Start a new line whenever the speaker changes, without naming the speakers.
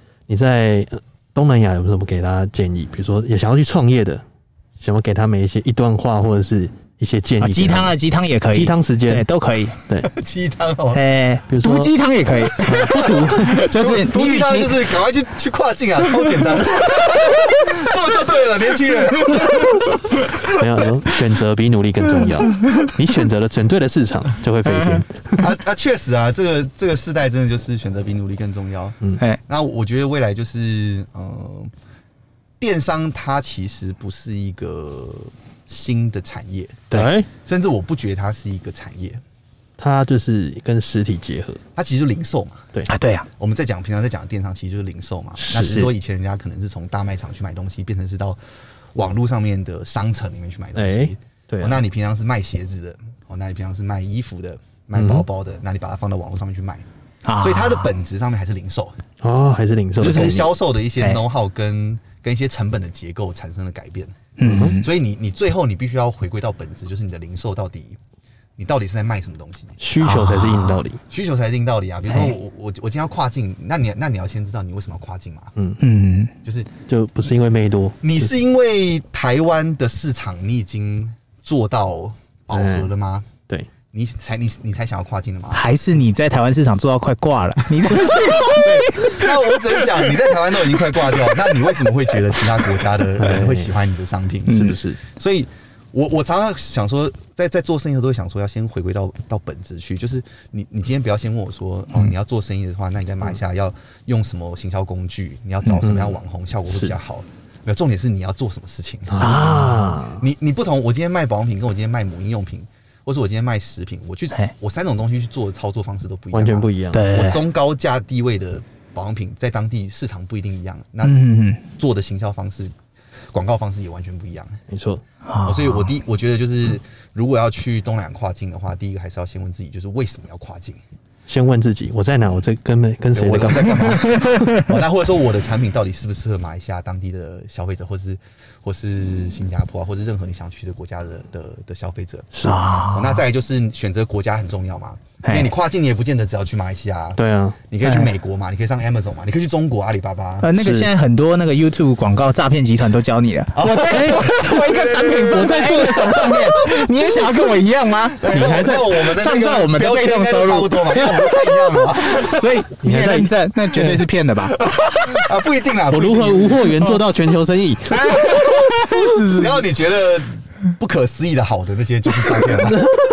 你在呃东南亚有没有什么给大家建议？比如说也想要去创业的，想要给他们一些一段话或者是一些建
啊，
议？
鸡汤啊，，鸡汤也可以，
鸡汤时
对
间
都可以。
对，
鸡汤哦，
哎、
比如说
毒鸡汤也可以，哎不毒，就是
毒
你
鸡
与
汤
其
就是赶快去去跨境啊，超简单， 做就对了，年轻人。
没有说选择比努力更重要。你选择了选对的市场，就会飞天。
啊啊，确实啊，这个这个世代真的就是选择比努力更重要。
哎、
那我觉得未来就是呃，电商它其实不是一个新的产业，
哎
对，
甚至我不觉得它是一个产业，
它就是跟实体结合。
它其实就零售嘛。
啊，对啊，
我们在讲平常在讲的电商，其实就是零售嘛。
是
那只是说以前人家可能是从大卖场去买东西，变成是到网络上面的商城里面去买东西。
哎对啊
哦那你平常是卖鞋子的，哦，那你平常是卖衣服的，卖包包的，那你把它放到网络上面去卖，
嗯
啊，
所以它的本质上面还是零售。
哦，还是零售的
就
概
是
念
销售的一些
哎
know how 跟跟一些成本的结构产生了改变，
嗯，
所以你你最后你必须要回归到本质，就是你的零售到底你到底是在卖什么东西，
需求才是硬道理。
需求才是硬道理啊。比如说
哎
我我我今天要跨境，那你那你要先知道你为什么要跨境嘛，
嗯，
就是
就不是因为妹多，
你是因为台湾的市场你已经做到饱和了吗？
哎
对，
你才你你才想要跨境的吗？
还是你在台湾市场做到快挂了，你这个是
那我只能讲，你在台湾都已经快挂掉，那你为什么会觉得其他国家的
哎
人会喜欢你的商
嗯
品？
是不是？
所以我我常常想说，在在做生意的时候都会想说，要先回归到到本质去，就是你你今天不要先问我说，哦，
嗯
你要做生意的话，那你在马来西亚要用什么行销工具？你要找什么样的网红，效果会比较好？没有，重点是你要做什么事情。
啊，
你你不同，我今天卖保养品，跟我今天卖母婴用品，或是我今天卖食品，我去
哎
我三种东西去做的操作方式都不一
嗯
样，
完全不
一
一样。
对
我中高价地位的保养品在当地市场不一定一样，那
嗯
做的行销方式、广告方式也完全不一样。
没错，
啊
哦所以我第一我觉得就是，如果要去东南亚跨境的话，第一个还是要先问自己，就是为什么要跨境？
先问自己，我在哪？我在跟没跟
对
谁
我
在
我
干嘛
在？ 干嘛？哦那或者说我的产品到底适不适合马来西亚当地的消费者，或是或是新加坡啊，或是任何你想去的国家的的的消费者？
是
哦
啊，
那再来就是选择国家很重要嘛，因
哎
为你跨境你也不见得只要去马来西亚啊，
对啊，
你可以去美国嘛，你可以上 Amazon 嘛，你可以去中国阿里巴巴。
呃，那个
是
现在很多那个 YouTube 广告诈骗集团都教你了，我在我我一个产品我在做的手上面，你也想要跟我一样吗？
对
你还在
那我们的那
上
个
照我们的
标
被
签
动
应该
收
都
入
差不多 嘛，因为我们都太一样了嘛
所以你也
还在
认证，那绝对是骗的吧？
啊，不一定啦。
我
不一
如
定
何无货源做到全球生意？
只要你觉得不可思议的好的那些就是诈骗 了，对